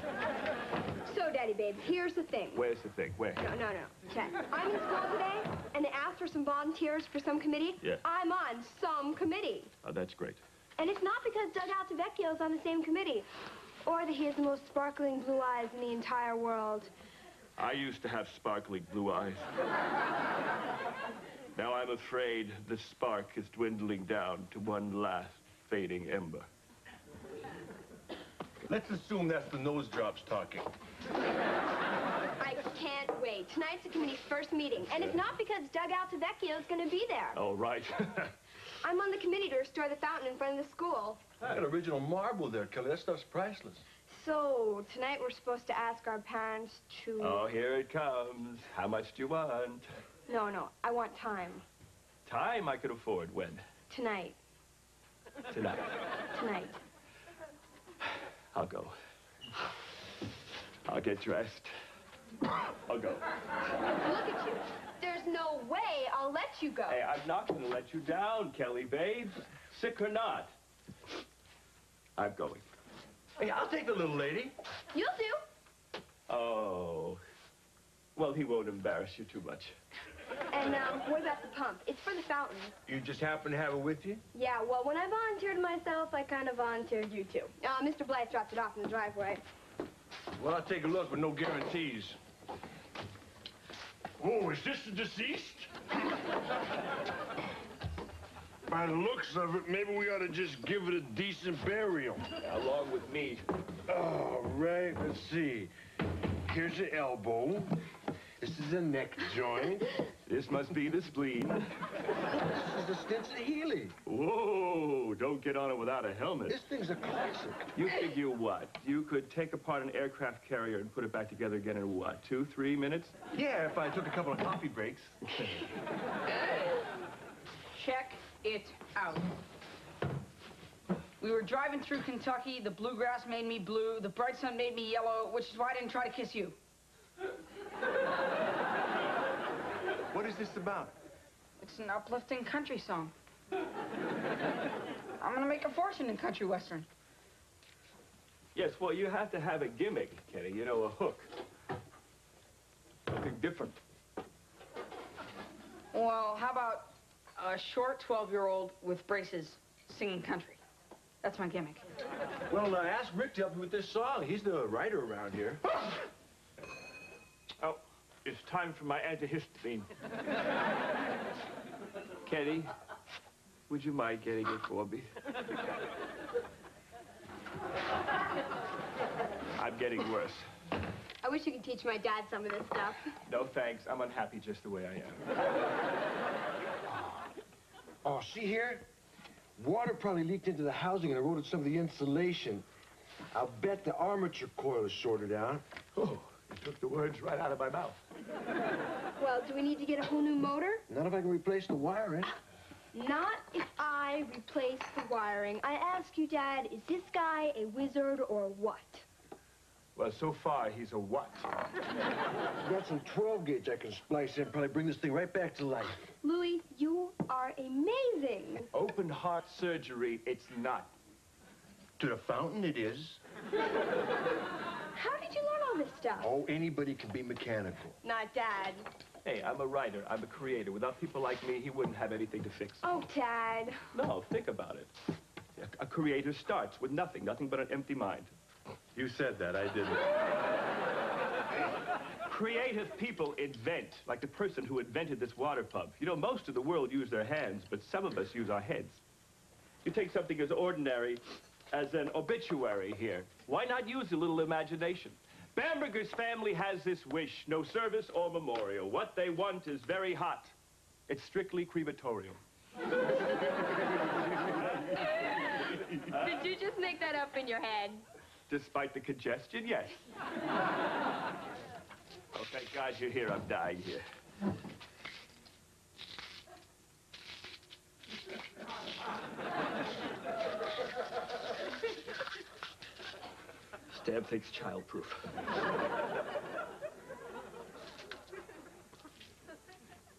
So, Daddy, babe, here's the thing. Where's the thing? Where? No, no, no. Check. I'm in school today, and they asked for some volunteers for some committee. Yeah. I'm on some committee. Oh, that's great. And it's not because Doug Altavecchio's on the same committee, or that he has the most sparkling blue eyes in the entire world. I used to have sparkling blue eyes. now I'm afraid the spark is dwindling down to one last fading ember. Let's assume that's the nose drops talking. I can't wait. Tonight's the committee's first meeting, and it's not because Doug is going to be there. Oh, right. I'm on the committee to restore the fountain in front of the school. I got original marble there, Kelly. That stuff's priceless. So, tonight we're supposed to ask our parents to... oh, here it comes. How much do you want? No, no, I want time. Time I could afford. When? Tonight. Tonight. Tonight. I'll go. I'll get dressed. I'll go. Look at you. There's no way I'll let you go. Hey, I'm not going to let you down, Kelly, babe. Sick or not. I'm going. Hey, I'll take the little lady. You'll do. Oh. Well, he won't embarrass you too much. And um, what about the pump? It's for the fountain. You just happen to have it with you? Yeah, well, when I volunteered myself, I kind of volunteered you too. Uh, Mr. Blythe dropped it off in the driveway. Well, I'll take a look, but no guarantees. Oh, is this the deceased? By the looks of it, maybe we ought to just give it a decent burial. Along with me. All right, let's see. Here's the elbow. This is a neck joint. This must be the spleen. This is the stents of Healy. Whoa, don't get on it without a helmet. This thing's a classic. You figure what? You could take apart an aircraft carrier and put it back together again in what, two, three minutes? Yeah, if I took a couple of coffee breaks. Check it out. We were driving through Kentucky. The bluegrass made me blue. The bright sun made me yellow, which is why I didn't try to kiss you. Is this about? It's an uplifting country song. I'm gonna make a fortune in country western. Yes, well, you have to have a gimmick, Kenny. You know, a hook. Something different. Well, how about a short 12-year-old with braces singing country? That's my gimmick. Well, uh, ask Rick to help you with this song. He's the writer around here. It's time for my antihistamine. Kenny, would you mind getting it for me? I'm getting worse. I wish you could teach my dad some of this stuff. No thanks. I'm unhappy just the way I am. Oh, see here? Water probably leaked into the housing and eroded some of the insulation. I'll bet the armature coil is shorted out. Oh, you took the words right out of my mouth. Well, do we need to get a whole new motor? Not if I can replace the wiring. Not if I replace the wiring. I ask you, Dad, is this guy a wizard or what? Well, so far, he's a what? I Got some 12 gauge I can splice in, probably bring this thing right back to life. Louis, you are amazing. Open heart surgery, it's not. To the fountain it is. Stuff? Oh, anybody can be mechanical. Not Dad. Hey, I'm a writer. I'm a creator. Without people like me, he wouldn't have anything to fix. Oh, Dad. No, think about it. A, a creator starts with nothing, nothing but an empty mind. You said that, I didn't. Creative people invent, like the person who invented this water pump. You know, most of the world use their hands, but some of us use our heads. You take something as ordinary as an obituary here. Why not use a little imagination? Bamberger's family has this wish, no service or memorial. What they want is very hot. It's strictly crematorial. Did you just make that up in your head? Despite the congestion, yes. oh, thank God you're here. I'm dying here. Damn thing's childproof.